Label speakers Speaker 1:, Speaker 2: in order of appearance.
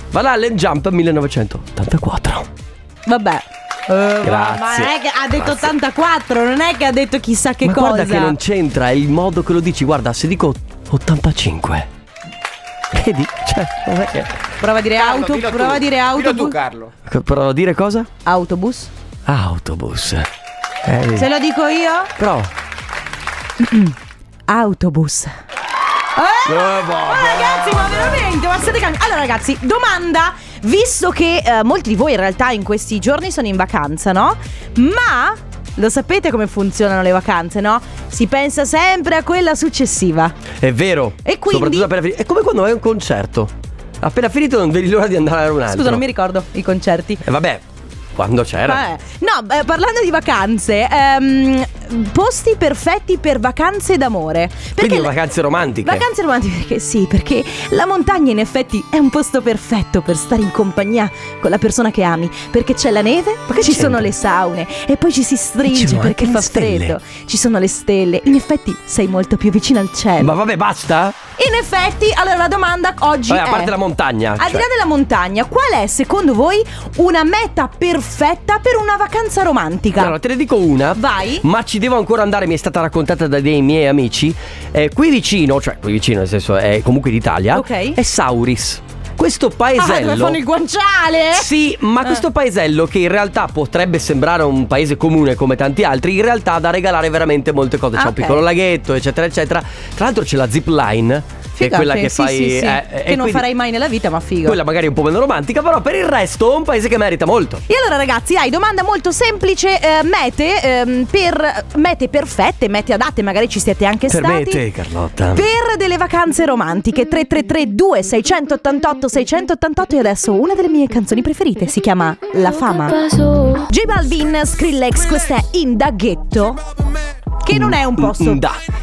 Speaker 1: Van Allen Jump 1984.
Speaker 2: vabbè. Eh, Ma
Speaker 1: Grazie.
Speaker 2: non è che ha detto
Speaker 1: Grazie.
Speaker 2: 84, non è che ha detto chissà che
Speaker 1: Ma
Speaker 2: cosa.
Speaker 1: guarda che non c'entra, è il modo che lo dici. Guarda, se dico 85. Vedi? Cioè, non è che-
Speaker 2: Prova a dire
Speaker 3: Carlo,
Speaker 2: auto,
Speaker 3: dillo tu.
Speaker 2: prova a dire
Speaker 3: Dillo tu,
Speaker 2: autobus.
Speaker 3: Carlo.
Speaker 1: Però dire cosa?
Speaker 2: autobus.
Speaker 1: Autobus. Eh, vedi.
Speaker 2: Se lo dico io,
Speaker 1: Però
Speaker 2: autobus. Eh?
Speaker 1: Eh, vabbè.
Speaker 2: Ma ragazzi, ma veramente, ma siete cambiati. Allora, ragazzi, domanda. Visto che eh, molti di voi in realtà in questi giorni sono in vacanza, no? Ma lo sapete come funzionano le vacanze, no? Si pensa sempre a quella successiva.
Speaker 1: È vero.
Speaker 2: E quindi-
Speaker 1: Soprattutto appena finito. È come quando vai a un concerto. Appena finito non vedi l'ora di andare a un altro.
Speaker 2: Scusa, non mi ricordo i concerti.
Speaker 1: Eh, vabbè, quando c'era.
Speaker 2: Vabbè. No, eh, parlando di vacanze, ehm, posti perfetti per vacanze d'amore.
Speaker 1: Quindi
Speaker 2: le-
Speaker 1: vacanze romantiche.
Speaker 2: Vacanze romantiche, perché sì, perché la montagna in effetti è un posto perfetto per stare in compagnia con la persona che ami, perché c'è la neve, ci
Speaker 1: c'entra?
Speaker 2: sono le saune e poi ci si
Speaker 1: Ci
Speaker 2: stringe
Speaker 1: sono
Speaker 2: perché
Speaker 1: anche le
Speaker 2: fa
Speaker 1: stelle.
Speaker 2: freddo, ci sono le stelle, in effetti sei molto più vicino al cielo.
Speaker 1: Ma vabbè, basta?
Speaker 2: In effetti, allora la domanda oggi
Speaker 1: Vabbè, a
Speaker 2: è
Speaker 1: parte la montagna.
Speaker 2: Al di
Speaker 1: cioè.
Speaker 2: là della montagna, qual è secondo voi una meta perfetta per una vacanza romantica?
Speaker 1: Allora, te ne dico una.
Speaker 2: Vai.
Speaker 1: Ma ci devo ancora andare, mi è stata raccontata da dei miei amici. Eh, qui vicino, cioè qui vicino, nel senso è comunque d'Italia.
Speaker 2: Ok.
Speaker 1: È Sauris. Questo
Speaker 2: Ah,
Speaker 1: paesello.
Speaker 2: dove fanno il guanciale?
Speaker 1: Sì, ma
Speaker 2: Eh.
Speaker 1: questo paesello che in realtà potrebbe sembrare un paese comune come tanti altri, in realtà ha da regalare veramente molte cose. C'è
Speaker 2: Ah,
Speaker 1: un
Speaker 2: ok.
Speaker 1: piccolo laghetto, eccetera, eccetera. Tra l'altro c'è la zip line, che è
Speaker 2: Figa,
Speaker 1: quella che
Speaker 2: sì,
Speaker 1: fai...
Speaker 2: sì, sì, che
Speaker 1: eh, eh,
Speaker 2: non
Speaker 1: quindi
Speaker 2: farei mai nella vita, ma figo.
Speaker 1: Quella magari è un po' meno romantica, però per il resto è un paese che merita molto.
Speaker 2: E allora ragazzi, hai domanda molto semplice, eh, mete, ehm, per, mete perfette, mete adatte, magari ci siete anche stati.
Speaker 1: Carlotta.
Speaker 2: Per delle vacanze romantiche 333 2688 688 e adesso una delle mie canzoni preferite si chiama La Fama. J Balvin, Skrillex, questa è Indaghetto che non è un posto
Speaker 1: Mm, Da.